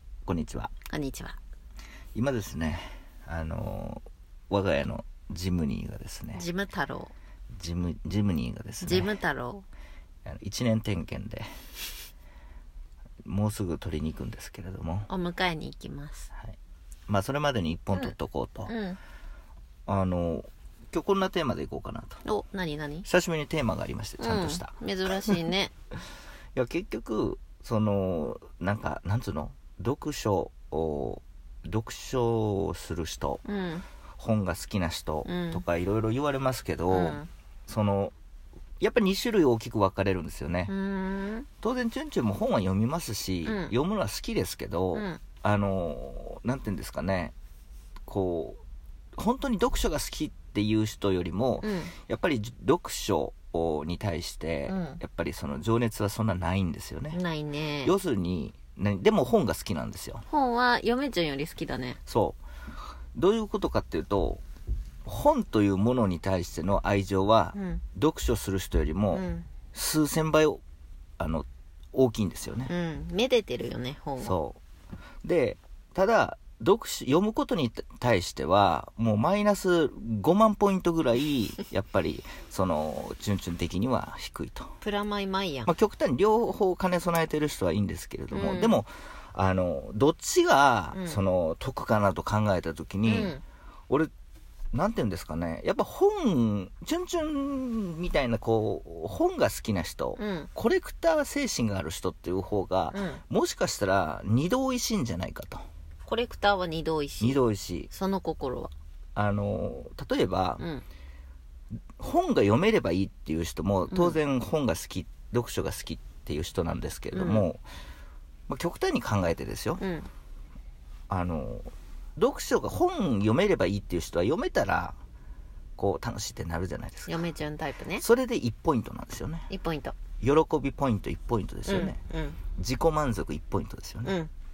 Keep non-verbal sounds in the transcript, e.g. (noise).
こんにちはこんにちは。今ですねあのー我が家のジムニーがですねジム太郎。ジムジムニーがですねジム太郎。あの一年点検でもうすぐ取りに行くんですけれどもを迎えに行きます。まあそれまでに一本取っとこうと、うん。あのー今日こんなテーマでいこうかなとお、なになに久しぶりにテーマがありましてちゃんとした、うん珍しいね。 (laughs) いや結局そのなんかなんつうの読書を読書をする人うん。本が好きな人うんとかいろいろ言われますけど、うん。そのやっぱり2種類大きく分かれるんですよね、うーん。当然チュンチュンも本は読みますし、うん読むのは好きですけど、うん。あのなんていうんですかねこう本当に読書が好きっていう人よりも、うん。やっぱり読書に対して、うんやっぱりその情熱はそんなないんですよね、ないね。要するに何でも本が好きなんですよ本はやめちゅんより好きだね。そうどういうことかっていうと本というものに対しての愛情は、うん。読書する人よりうもん。数千倍あの大きいんですよねう、ん。めでてるよね、本は。そうでただ読書読むことに対してはもうマイナス5万ポイントぐらいやっぱりそのチュンチュン的には低いと、プラマイマイやんまあ、。極端に両方兼ね備えてる人はいいんですけれども、うんでもあのどっちが、うんその得かなと考えた時うに、ん。俺なんて言うんですかねやっぱ本チュンチュンみたいなこう本が好きな人、うん。コレクター精神がある人っていう方がう、ん。もしかしたら二度おいしいんじゃないかとコレクターは二度おいし二い。度おいしいその心は。あの例えば、うん。本が読めればいいっていう人も当然本が好き、読書が好きっていう人なんですけれども、まあ、極端に考えてですよ、うん。あの読書が本読めればいいっていう人は読めたらこう楽しいってなるじゃないですかやめちゅんタイプね。それで1ポイントなんですよね1ポイント。喜びポイント1ポイントですよね、うん。自己満足1ポイントですようね、ん。